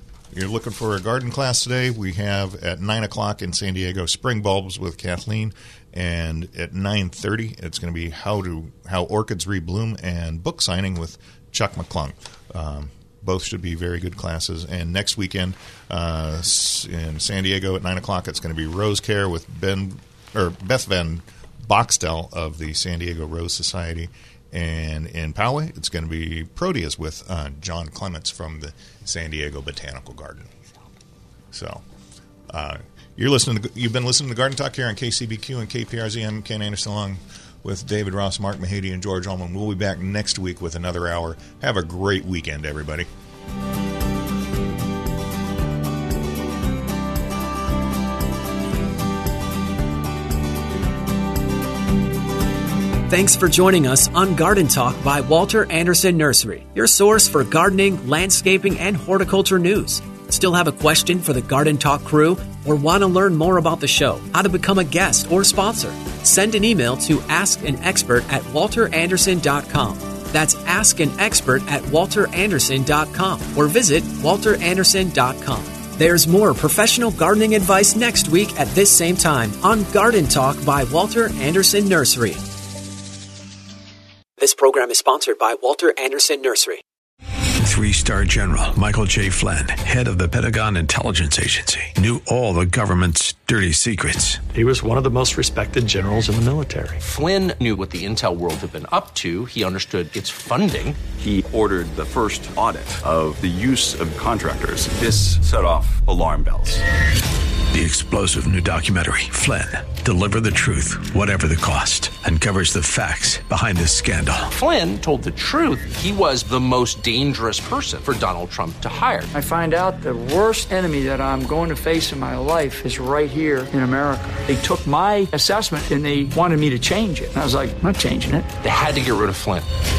you're looking for a garden class today, we have at nine o'clock in San Diego spring bulbs with Kathleen, and at nine thirty it's going to be how to how orchids rebloom and book signing with Chuck McClung. Um, both should be very good classes. And next weekend uh, s- in San Diego at nine o'clock, it's going to be Rose Care with Ben or Beth Van Boxtel of the San Diego Rose Society. And in Poway, it's going to be Proteas with uh, John Clements from the San Diego Botanical Garden. So, uh, you're listening. To, you've been listening to Garden Talk here on KCBQ and KPRZ. I'm Ken Anderson along with David Ross, Mark Mahady, and George Allman. We'll be back next week with another hour. Have a great weekend, everybody. Thanks for joining us on Garden Talk by Walter Anderson Nursery, your source for gardening, landscaping, and horticulture news. Still have a question for the Garden Talk crew or want to learn more about the show, how to become a guest or sponsor? Send an email to askanexpert at walteranderson.com. That's askanexpert at walteranderson.com or visit walteranderson.com. There's more professional gardening advice next week at this same time on Garden Talk by Walter Anderson Nursery. This program is sponsored by Walter Anderson Nursery. Three star general Michael J. Flynn, head of the Pentagon Intelligence Agency, knew all the government's dirty secrets. He was one of the most respected generals in the military. Flynn knew what the intel world had been up to, he understood its funding. He ordered the first audit of the use of contractors. This set off alarm bells. The explosive new documentary, Flynn, deliver the truth, whatever the cost, and covers the facts behind this scandal. Flynn told the truth. He was the most dangerous person for Donald Trump to hire. I find out the worst enemy that I'm going to face in my life is right here in America. They took my assessment and they wanted me to change it. And I was like, I'm not changing it. They had to get rid of Flynn.